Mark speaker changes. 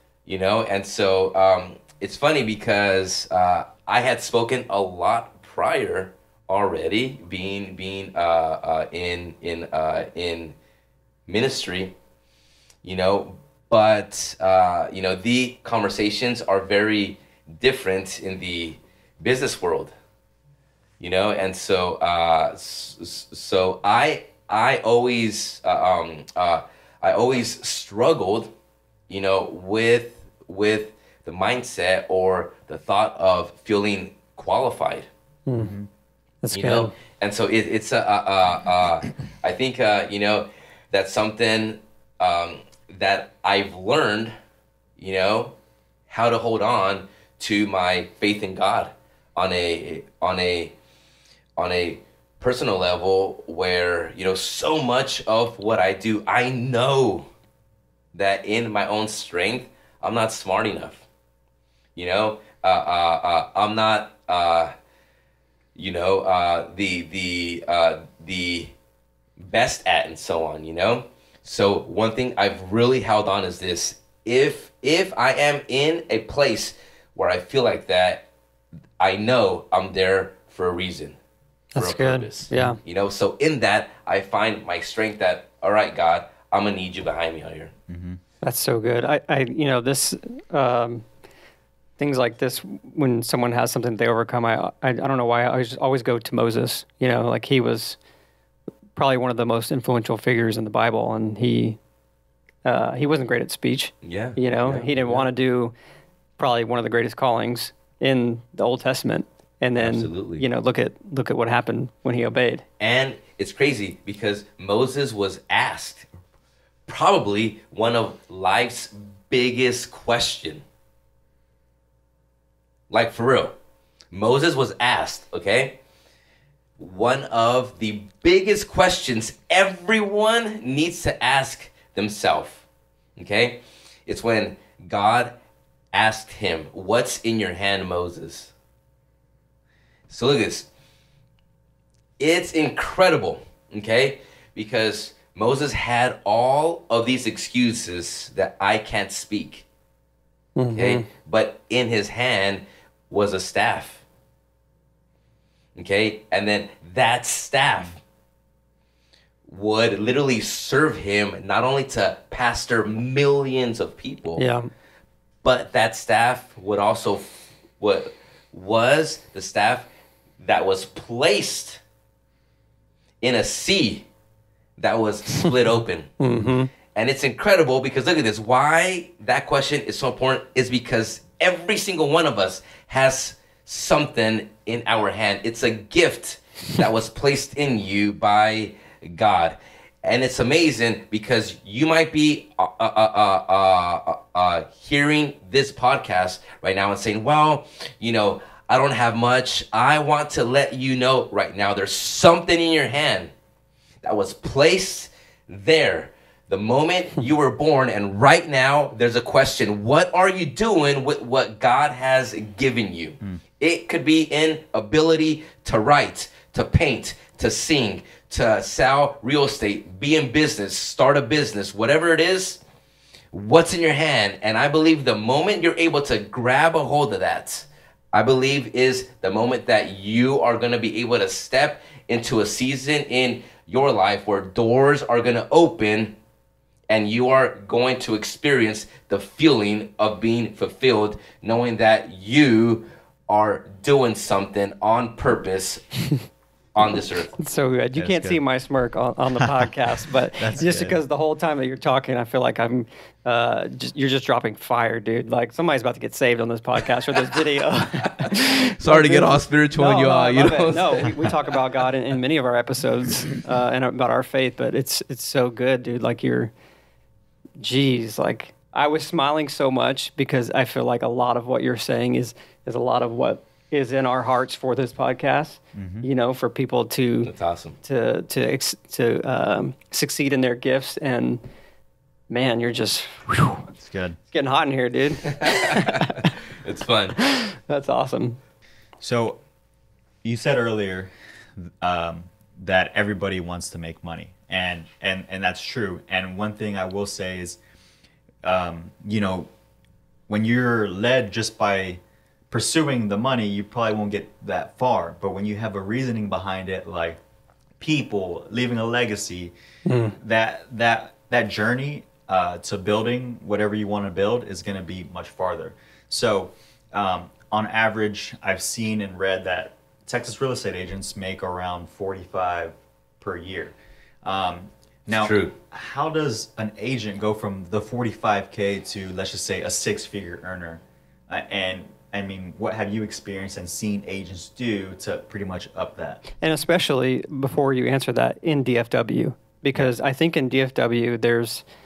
Speaker 1: You know? And so um, it's funny because uh, i had spoken a lot prior already being being uh, uh, in in uh, in ministry you know but uh, you know the conversations are very different in the business world you know and so uh so i I always uh, um, uh, I always struggled, you know, with with the mindset or the thought of feeling qualified.
Speaker 2: That's
Speaker 1: You
Speaker 2: good.
Speaker 1: know, and so it, it's a, uh, uh, uh, I think uh, you know that's something um, that I've learned, you know, how to hold on to my faith in God on a on a on a personal level where you know so much of what I do I know that in my own strength I'm not smart enough. You know uh, uh, uh, I'm not uh, you know uh, the the uh, the best at and so on you know so one thing I've really held on is this if if I am in a place where I feel like that I know I'm there for a reason for
Speaker 2: That's
Speaker 1: a
Speaker 2: good.
Speaker 1: purpose
Speaker 2: Yeah.
Speaker 1: you know so in that I find my strength that all right God I'm gonna need you behind me out here
Speaker 2: That's so good. I, I you know, this um, things like this when someone has something they overcome. I, I, I don't know why I always, always go to Moses. You know, like he was probably one of the most influential figures in the Bible, and he uh, he wasn't great at speech.
Speaker 1: yeah
Speaker 2: You know,
Speaker 1: yeah,
Speaker 2: he didn't
Speaker 1: yeah.
Speaker 2: want to do probably one of the greatest callings in the Old Testament. And then,
Speaker 1: Absolutely.
Speaker 2: you know, look at look at what happened when he obeyed.
Speaker 1: And it's crazy because Moses was asked probably one of life's biggest question. Like for real. Moses was asked, okay? One of the biggest questions everyone needs to ask themselves. Okay? It's when God asked him, What's in your hand, Moses? So look at this it's incredible, okay? Because Moses had all of these excuses that I can't speak, okay? Mm-hmm. But in his hand was a staff, okay? And then that staff would literally serve him not only to pastor millions of people,
Speaker 2: Yeah.
Speaker 1: but that staff would also what was the staff that was placed in a sea that was split open mm-hmm. and it's incredible because look at this why that question is so important is because every single one of us has something in our hand it's a gift that was placed in you by god and it's amazing because you might be uh, uh, uh, uh, uh, uh, hearing this podcast right now and saying, well, you know, I don't have much. I want to let you know right now there's something in your hand that was placed there the moment you were born. And right now, there's a question what are you doing with what God has given you? It could be in ability to write, to paint, to sing, to sell real estate, be in business, start a business, whatever it is, what's in your hand. And I believe the moment you're able to grab a hold of that, I believe is the moment that you are going to be able to step into a season in your life where doors are going to open and you are going to experience the feeling of being fulfilled, knowing that you are doing something on purpose on this earth.
Speaker 2: It's so good. You
Speaker 3: That's
Speaker 2: can't see my smirk on, on the podcast, but just
Speaker 3: good.
Speaker 2: because the whole time that you're talking, I feel like I'm uh, just you're just dropping fire, dude. Like somebody's about to get saved on this podcast or this video.
Speaker 1: Sorry to get all spiritual
Speaker 2: no,
Speaker 1: on you,
Speaker 2: no,
Speaker 1: uh, you know.
Speaker 2: No, we, we talk about God in, in many of our episodes uh, and about our faith, but it's it's so good, dude. Like you're, geez, like I was smiling so much because I feel like a lot of what you're saying is is a lot of what is in our hearts for this podcast. You know, for people to
Speaker 1: That's awesome.
Speaker 2: to to ex- to um, succeed in their gifts and man you're just whew,
Speaker 3: It's good.
Speaker 2: it's getting hot in here dude
Speaker 1: It's fun.
Speaker 2: that's awesome
Speaker 3: So, you said earlier um, that everybody wants to make money, and and and that's true. And one thing I will say is, um, you know, when you're led just by pursuing the money, you probably won't get that far. But when you have a reasoning behind it, like people leaving a legacy, that that that journey uh, to building whatever you want to build is going to be much farther. So, um, on average, I've seen and read that Texas real estate agents make around 45 per year. Um, now,
Speaker 1: true.
Speaker 3: how does an agent go from the 45k to let's just say a six-figure earner? Uh, and I mean, what have you experienced and seen agents do to pretty much up that?
Speaker 2: And especially before you answer that in DFW, because I think in DFW there's,